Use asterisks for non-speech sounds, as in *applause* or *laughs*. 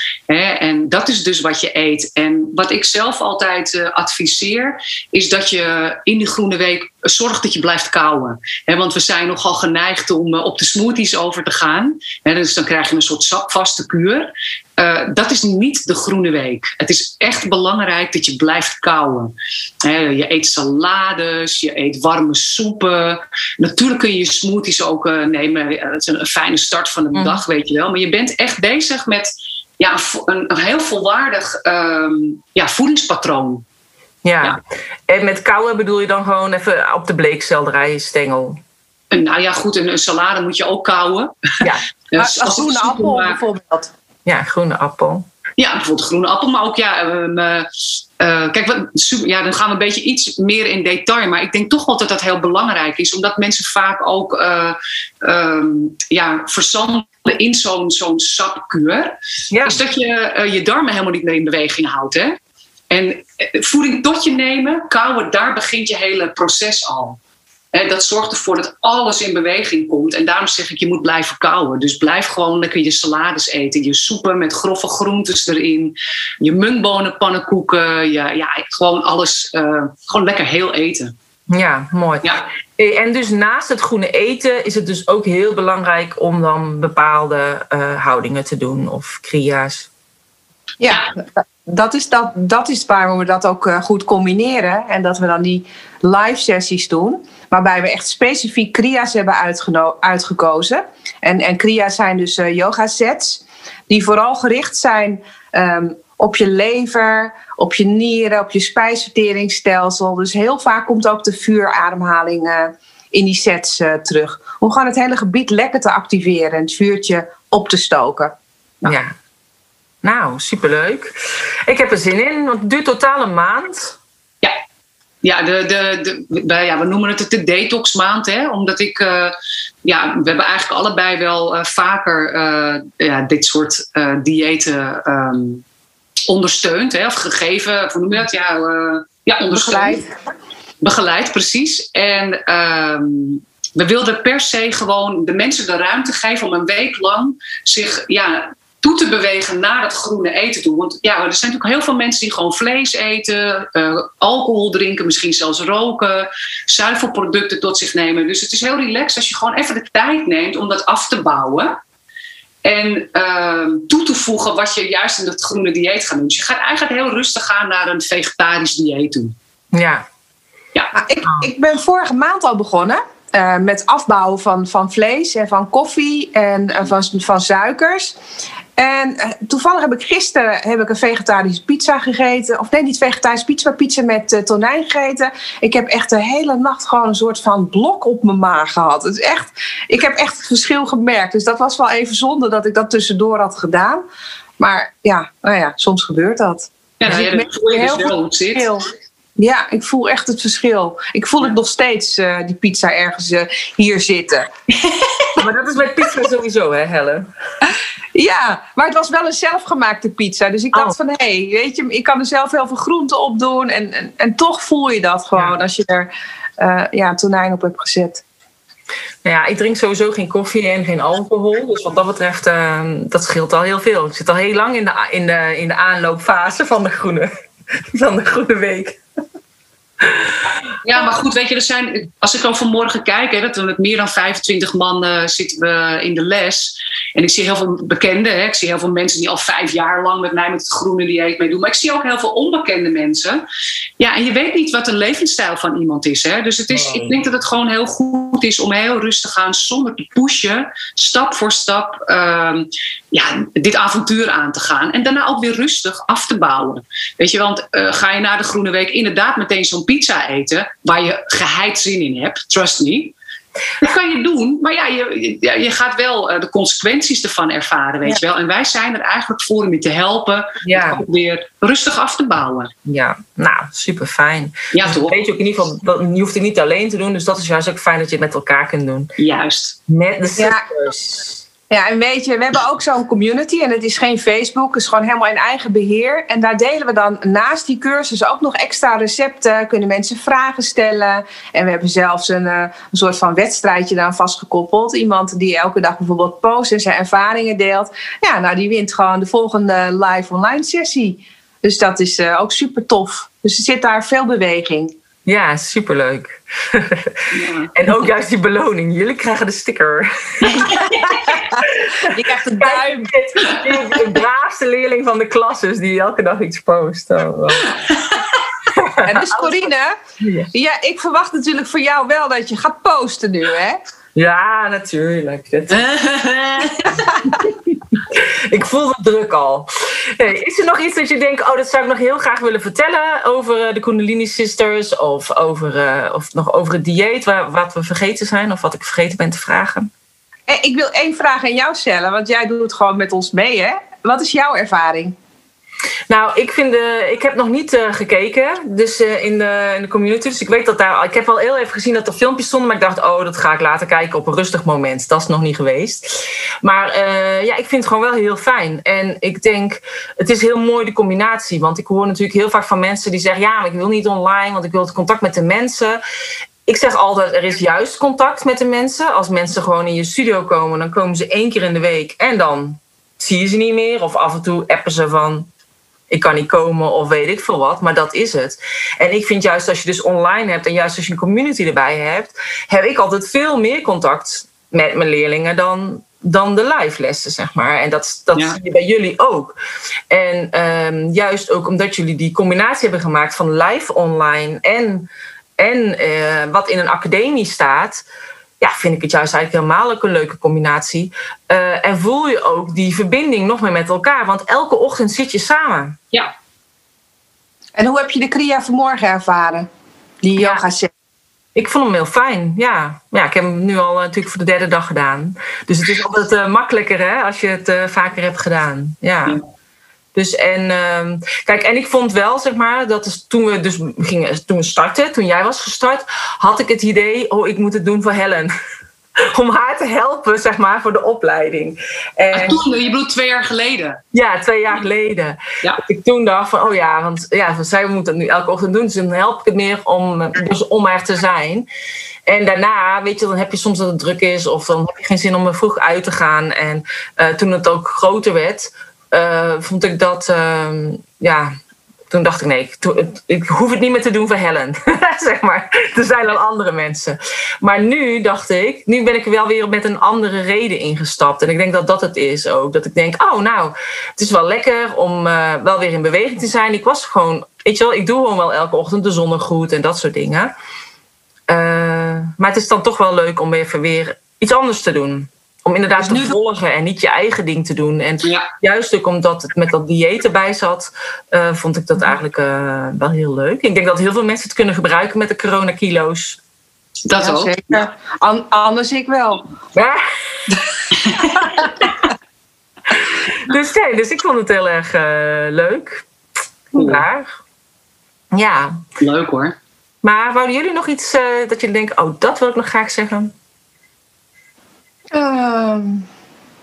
En dat is dus wat je eet. En wat ik zelf altijd uh, adviseer, is dat je in die groene week zorgt dat je blijft kouwen. want we zijn nogal geneigd om uh, op de smoothies over te gaan. dus dan krijg je een soort sapvaste kuur. Uh, dat is niet de groene week. Het is echt belangrijk dat je blijft kouwen. je eet salades, je eet warme soepen. Natuurlijk kun je je smoothies ook nemen. Dat is een, een, fijne start van de mm. dag, weet je wel. Maar je bent echt bezig met ja, een, een heel volwaardig um, ja, voedingspatroon. Ja. ja. en met kouwen bedoel je dan gewoon even op de bleekselderijstengel? Nou ja, goed, een, salade moet je ook kouwen. Ja, *laughs* dus als groene appel bijvoorbeeld. Ja, groene appel. Ja, bijvoorbeeld groene appel, maar ook ja. Um, uh, kijk, wat, ja, dan gaan we een beetje iets meer in detail. Maar ik denk toch wel dat dat heel belangrijk is, omdat mensen vaak ook uh, um, ja, verzanden in zo'n zo'n sapkuur. Ja. Is dat je uh, je darmen helemaal niet meer in beweging houdt. Hè? En voeding tot je nemen, kouwen, daar begint je hele proces al dat zorgt ervoor dat alles in beweging komt. En daarom zeg ik, je moet blijven kouwen. Dus blijf gewoon lekker je salades eten. Je soepen met grove groentes erin. Je muntbonenpannenkoeken. Ja, ja, gewoon alles. Uh, gewoon lekker heel eten. Ja, mooi. Ja. En dus naast het groene eten is het dus ook heel belangrijk om dan bepaalde uh, houdingen te doen of kria's. Ja, dat is, dat, dat is waarom we dat ook uh, goed combineren. En dat we dan die live sessies doen. Waarbij we echt specifiek kriya's hebben uitgekozen. En, en kriya's zijn dus uh, yoga sets. Die vooral gericht zijn um, op je lever, op je nieren, op je spijsverteringsstelsel. Dus heel vaak komt ook de vuurademhaling uh, in die sets uh, terug. Om gewoon het hele gebied lekker te activeren en het vuurtje op te stoken. Nou. Ja. Nou, superleuk. Ik heb er zin in, want het duurt totaal een maand. Ja, de, de, de, ja, we noemen het de detoxmaand, hè, omdat ik, uh, ja, we hebben eigenlijk allebei wel uh, vaker uh, ja, dit soort diëten um, ondersteund, hè, of gegeven, hoe noem je dat? Ja, ja ondersteund. Begeleid. Begeleid, precies. En um, we wilden per se gewoon de mensen de ruimte geven om een week lang zich ja, toe te bewegen naar het groene eten toe. Want ja, er zijn natuurlijk heel veel mensen die gewoon vlees eten, uh, alcohol drinken, misschien zelfs roken, zuivelproducten tot zich nemen. Dus het is heel relaxed als je gewoon even de tijd neemt om dat af te bouwen. En uh, toe te voegen wat je juist in het groene dieet gaat doen. Dus je gaat eigenlijk heel rustig gaan naar een vegetarisch dieet toe. Ja. ja. Nou, ik, ik ben vorige maand al begonnen. Uh, met afbouwen van, van vlees en van koffie en uh, van, van suikers. En uh, toevallig heb ik gisteren heb ik een vegetarische pizza gegeten. Of nee, niet vegetarische pizza, maar pizza met tonijn gegeten. Ik heb echt de hele nacht gewoon een soort van blok op mijn maag gehad. Het is echt, ik heb echt het verschil gemerkt. Dus dat was wel even zonde dat ik dat tussendoor had gedaan. Maar ja, nou ja, soms gebeurt dat. Ja, dus ja, ik heel veel. Ja, ik voel echt het verschil. Ik voel het nog steeds, uh, die pizza ergens uh, hier zitten. maar dat is met pizza *laughs* sowieso, hè, Helle? Ja, maar het was wel een zelfgemaakte pizza. Dus ik dacht oh. van, hé, hey, weet je, ik kan er zelf heel veel groenten op doen. En, en, en toch voel je dat gewoon ja. als je er uh, ja, tonijn op hebt gezet. Nou ja, ik drink sowieso geen koffie en geen alcohol. Dus wat dat betreft, uh, dat scheelt al heel veel. Ik zit al heel lang in de, in de, in de aanloopfase van de groene, *laughs* van de groene week. Ja, maar goed, weet je, er zijn, als ik dan vanmorgen kijk, hè, dat we met meer dan 25 man uh, zitten we in de les. En ik zie heel veel bekenden. Hè, ik zie heel veel mensen die al vijf jaar lang met mij met het groene dieet meedoen. Maar ik zie ook heel veel onbekende mensen. Ja, en je weet niet wat de levensstijl van iemand is. Hè? Dus het is, ik denk dat het gewoon heel goed is om heel rustig aan, zonder te pushen, stap voor stap, uh, ja, dit avontuur aan te gaan. En daarna ook weer rustig af te bouwen. Weet je, want uh, ga je na de Groene Week inderdaad meteen zo'n pizza eten, waar je geheid zin in hebt, trust me. Dat kan je doen, maar ja, je, je gaat wel uh, de consequenties ervan ervaren, weet ja. je wel. En wij zijn er eigenlijk voor om je te helpen ja. om weer rustig af te bouwen. Ja, nou, super fijn. Ja, dus toch? Weet je ook in ieder geval, je hoeft het niet alleen te doen, dus dat is juist ook fijn dat je het met elkaar kunt doen. Juist. Met de sisters. Ja, en weet je, we hebben ook zo'n community en het is geen Facebook, het is gewoon helemaal in eigen beheer. En daar delen we dan naast die cursus ook nog extra recepten, kunnen mensen vragen stellen. En we hebben zelfs een, uh, een soort van wedstrijdje dan vastgekoppeld. Iemand die elke dag bijvoorbeeld post en zijn ervaringen deelt. Ja, nou die wint gewoon de volgende live online sessie. Dus dat is uh, ook super tof. Dus er zit daar veel beweging. Ja, superleuk. Ja. en ook juist die beloning. Jullie krijgen de sticker. *laughs* Je krijgt een duim. *laughs* De braafste leerling van de klas is die elke dag iets post. Oh, oh. *laughs* En dus Corine, ja, ik verwacht natuurlijk voor jou wel dat je gaat posten nu, hè? Ja, natuurlijk. *laughs* ik voel de druk al. Hey, is er nog iets dat je denkt, oh, dat zou ik nog heel graag willen vertellen over uh, de Kundalini Sisters of, over, uh, of nog over het dieet, waar, wat we vergeten zijn of wat ik vergeten ben te vragen? Hey, ik wil één vraag aan jou stellen, want jij doet gewoon met ons mee, hè? Wat is jouw ervaring? Nou, ik, vind de, ik heb nog niet uh, gekeken dus, uh, in, de, in de community. Dus ik weet dat daar. Ik heb al heel even gezien dat er filmpjes stonden. Maar ik dacht, oh, dat ga ik later kijken op een rustig moment. Dat is nog niet geweest. Maar ja, ik vind het gewoon wel heel fijn. En ik denk, het is heel mooi de combinatie. Want ik hoor natuurlijk heel vaak van mensen die zeggen: ja, maar ik wil niet online, want ik wil het contact met de mensen. Ik zeg altijd, er is juist contact met de mensen. Als mensen gewoon in je studio komen, dan komen ze één keer in de week en dan zie je ze niet meer. Of af en toe appen ze van ik kan niet komen of weet ik veel wat, maar dat is het. En ik vind juist als je dus online hebt en juist als je een community erbij hebt, heb ik altijd veel meer contact met mijn leerlingen dan, dan de live lessen, zeg maar. En dat, dat ja. zie je bij jullie ook. En um, juist ook omdat jullie die combinatie hebben gemaakt van live online en, en uh, wat in een academie staat ja, vind ik het juist eigenlijk helemaal ook een leuke combinatie. Uh, en voel je ook die verbinding nog meer met elkaar. Want elke ochtend zit je samen. Ja. En hoe heb je de Kriya vanmorgen ervaren? Die yoga ja. set? Ik vond hem heel fijn, ja. ja. Ik heb hem nu al uh, natuurlijk voor de derde dag gedaan. Dus het is altijd uh, makkelijker hè, als je het vaker hebt gedaan. ja. ja. Dus en uh, kijk, en ik vond wel, zeg maar, dat is toen we dus gingen, toen we startten, toen jij was gestart, had ik het idee, oh, ik moet het doen voor Helen. *laughs* Om haar te helpen, zeg maar, voor de opleiding. En, Ach, toen, je bedoelt twee jaar geleden? Ja, twee jaar geleden. Ja. Dat ik toen dacht van, oh ja, want ja, zij moeten het nu elke ochtend doen. Dus dan help ik het meer om, dus om er te zijn. En daarna, weet je, dan heb je soms dat het druk is. Of dan heb je geen zin om er vroeg uit te gaan. En uh, toen het ook groter werd uh, vond ik dat, uh, ja, toen dacht ik nee, ik, hoef het niet meer te doen voor Helen. *laughs* zeg maar. Er zijn al andere mensen. Maar nu dacht ik, nu ben ik wel weer met een andere reden ingestapt. En ik denk dat dat het is ook. Dat ik denk, oh nou, het is wel lekker om uh, wel weer in beweging te zijn. Ik was gewoon weet je wel, ik doe gewoon wel elke ochtend de zonnegroet en dat soort dingen. Uh, maar het is dan toch wel leuk om even weer iets anders te doen. Om inderdaad te volgen en niet je eigen ding te doen. En ja. juist ook omdat het met dat dieet erbij zat, uh, vond ik dat eigenlijk uh, wel heel leuk. Ik denk dat heel veel mensen het kunnen gebruiken met de coronakilo's. Dat Ja, ook. zeker. An- anders ik wel. Ja. *laughs* dus nee, dus ik vond het heel erg uh, leuk. Klaar. Ja. Leuk hoor. Maar wouden jullie nog iets uh, dat jullie denken, oh, dat wil ik nog graag zeggen? Ehm,